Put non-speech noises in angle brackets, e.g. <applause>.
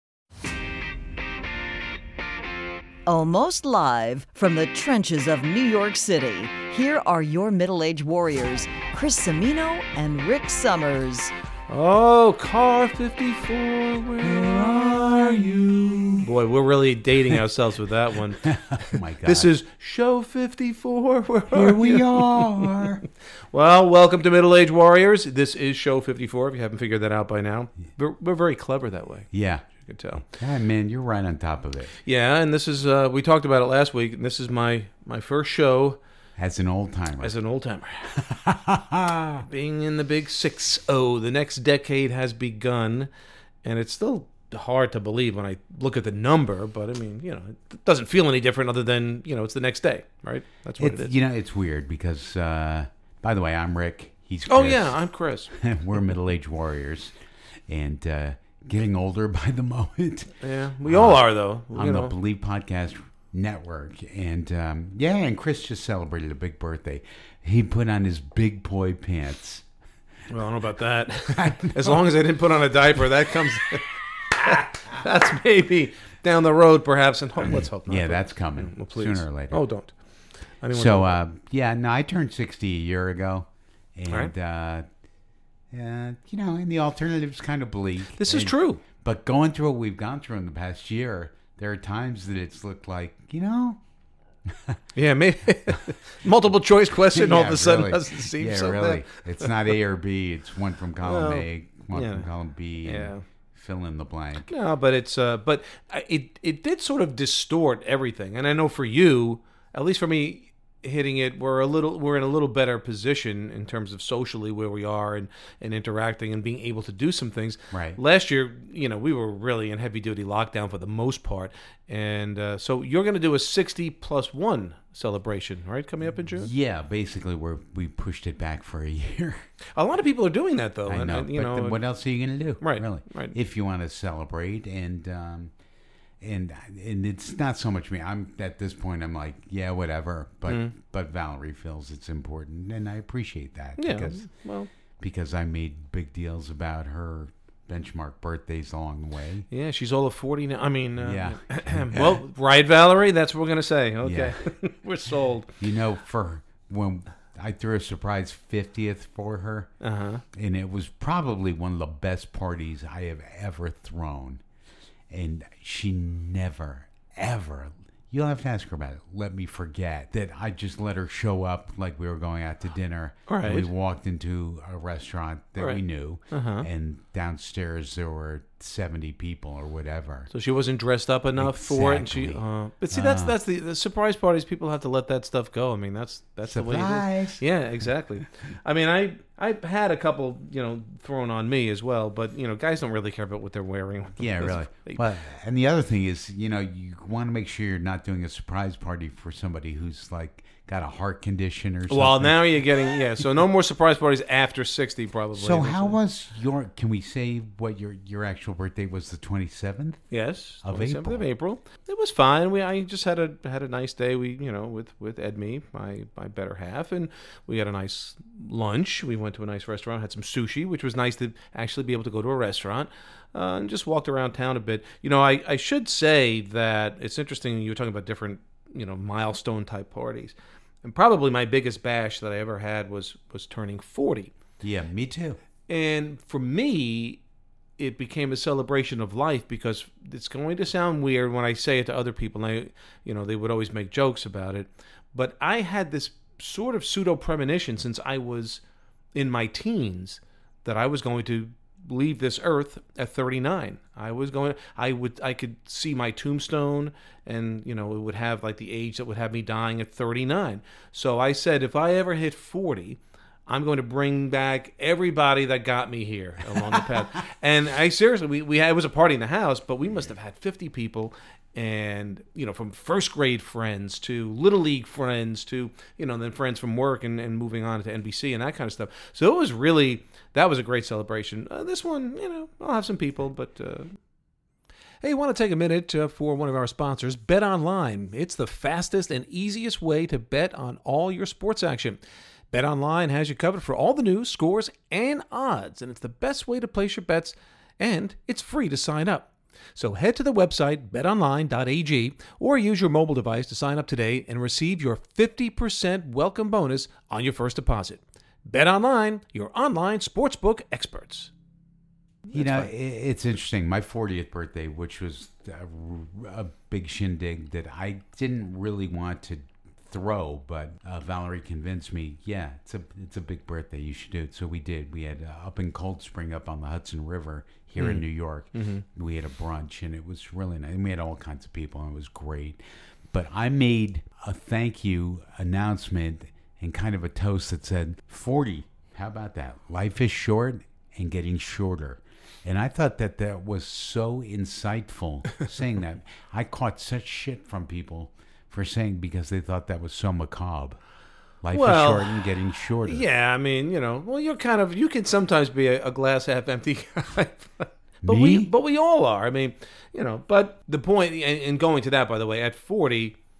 Almost live from the trenches of New York City, here are your middle aged warriors, Chris Cimino and Rick Summers. Oh, car 54, where are you? Boy, we're really dating ourselves with that one. <laughs> Oh my God. This is show 54. Where Here are we you? are. <laughs> Well, welcome to Middle Age Warriors. This is show 54, if you haven't figured that out by now. We're, we're very clever that way, yeah. you can tell. Yeah, man, you're right on top of it. Yeah, and this is, uh, we talked about it last week, and this is my, my first show As an old timer. as an old timer. <laughs> Being in the big 6 0, the next decade has begun, and it's still hard to believe when I look at the number, but I mean, you know, it doesn't feel any different other than, you know, it's the next day, right? That's what It's, it is. you know, it's weird because, uh, by the way, I'm Rick. He's oh, yeah, I'm Chris. <laughs> We're middle aged warriors and uh, getting older <laughs> by the moment Yeah, we all are, though. on you the. Believe Podcast Network. And um, yeah, and Chris just celebrated a big birthday. He put on his big boy pants. Well, I don't know about that. <laughs> as long as I didn't put on a diaper, that comes. <laughs> that's maybe down the road, perhaps. And hope, let's hope not. Yeah, that's coming well, sooner or later. Oh, don't. Mean, So uh, yeah, no, I turned sixty a year ago, and Right. uh, uh, you know, and the alternative's kind of bleak. this is true. But going through what we've gone through in the past year, there are times that it's looked like you know, <laughs> Yeah, maybe <laughs> multiple choice question all of a sudden really. doesn't seem yeah, so really. bad. It's not A or B. It's one from column Well, A, one yeah. from column B, and Yeah. Fill in the blank. No, but it's uh, but it it did sort of distort everything, and I know for you, at least for me, hitting it, we're a little we're in a little better position in terms of socially where we are and and interacting and being able to do some things. Right. Last year, you know, we were really in heavy duty lockdown for the most part, and uh, so you're going to do a sixty plus one celebration, right? Coming up in June. Yeah, basically, we're we pushed it back for a year. <laughs> A lot of people are doing that though. I and, know, and, you but know, what else are you going to do? Right, really. right. If you want to celebrate, and um, and and it's not so much me. I'm at this point. I'm like, yeah, whatever. But Mm-hmm. but Valerie feels it's important, and I appreciate that yeah. because well, because I made big deals about her benchmark birthdays along the way. Yeah, she's all of 40 now. I mean, uh, Yeah. <clears throat> well, right, Valerie? That's what we're going to say. Okay. <laughs> we're sold. You know, for when I threw a surprise 50th for her, Uh huh. and it was probably one of the best parties I have ever thrown. And she never, ever, you'll have to ask her about it, let me forget that I just let her show up like we were going out to dinner. And We walked into a restaurant that All we knew, Uh-huh. and downstairs there were 70 people or whatever. So she wasn't dressed up enough for it. And she, uh, but see, that's Ah. that's the, the surprise parties. People have to let that stuff go. I mean, that's that's the way it is. Surprise. Yeah, exactly. I mean, I I had a couple, you know, thrown on me as well. But you know, guys don't really care about what they're wearing. <laughs> Yeah, really. They- But and the other thing is, you know, you want to make sure you're not doing a surprise party for somebody who's like got a heart condition or something. well, now you're getting yeah. So no more surprise parties after 60, probably. So how was your? Can we say what your your actual birthday was? The twenty seventh. Yes, Of 27th April. of April. It was fine. We I just had a had a nice day. We you know with with Edme, my my better half, and we had a nice lunch. We went to a nice restaurant, had some sushi, which was nice to actually be able to go to a restaurant. Uh, and just walked around town a bit. You know, I, I should say that it's interesting. You were talking about different, you know, milestone type parties, and probably my biggest bash that I ever had was was turning forty. Yeah, me too. And for me, it became a celebration of life because it's going to sound weird when I say it to other people. And I, you know, they would always make jokes about it. But I had this sort of pseudo premonition since I was in my teens that I was going to leave this earth at 39. I was going I would I could see my tombstone and you know it would have like the age that would have me dying at 39. So I said if I ever hit 40, I'm going to bring back everybody that got me here along the path. <laughs> and I seriously, we, we had, it was a party in the house, but we must have had 50 people. And, you know, from first grade friends to little league friends to, you know, then friends from work and, and moving on to NBC and that kind of stuff. So it was really, that was a great celebration. Uh, this one, you know, I'll have some people, but uh, Hey, you want to take a minute uh, for one of our sponsors, Bet Online. It's the fastest and easiest way to bet on all your sports action. Bet Online has you covered for all the news, scores, and odds, and it's the best way to place your bets, and it's free to sign up. So head to the website betonline.ag or use your mobile device to sign up today and receive your 50% welcome bonus on your first deposit. BetOnline, your online sportsbook experts. You know, it's interesting. My 40th birthday, which was a, a big shindig that I didn't really want to throw, but uh, Valerie convinced me, yeah, it's a it's a big birthday. You should do it. So we did. We had uh, up in Cold Spring, up on the Hudson River here in mm-hmm. New York. Mm-hmm. We had a brunch, and it was really nice. And we had all kinds of people, and it was great. But I made a thank you announcement and kind of a toast that said 40. How about that? Life is short and getting shorter. And I thought that that was so insightful <laughs> saying that. I caught such shit from people for saying because they thought that was so macabre. Life Well, is short and getting shorter. Yeah, I mean, you know, well, you're kind of you can sometimes be a, a glass half empty <laughs> guy, but Me? we but we all are. I mean, you know, but the point and, and going to that, by the way, at 40,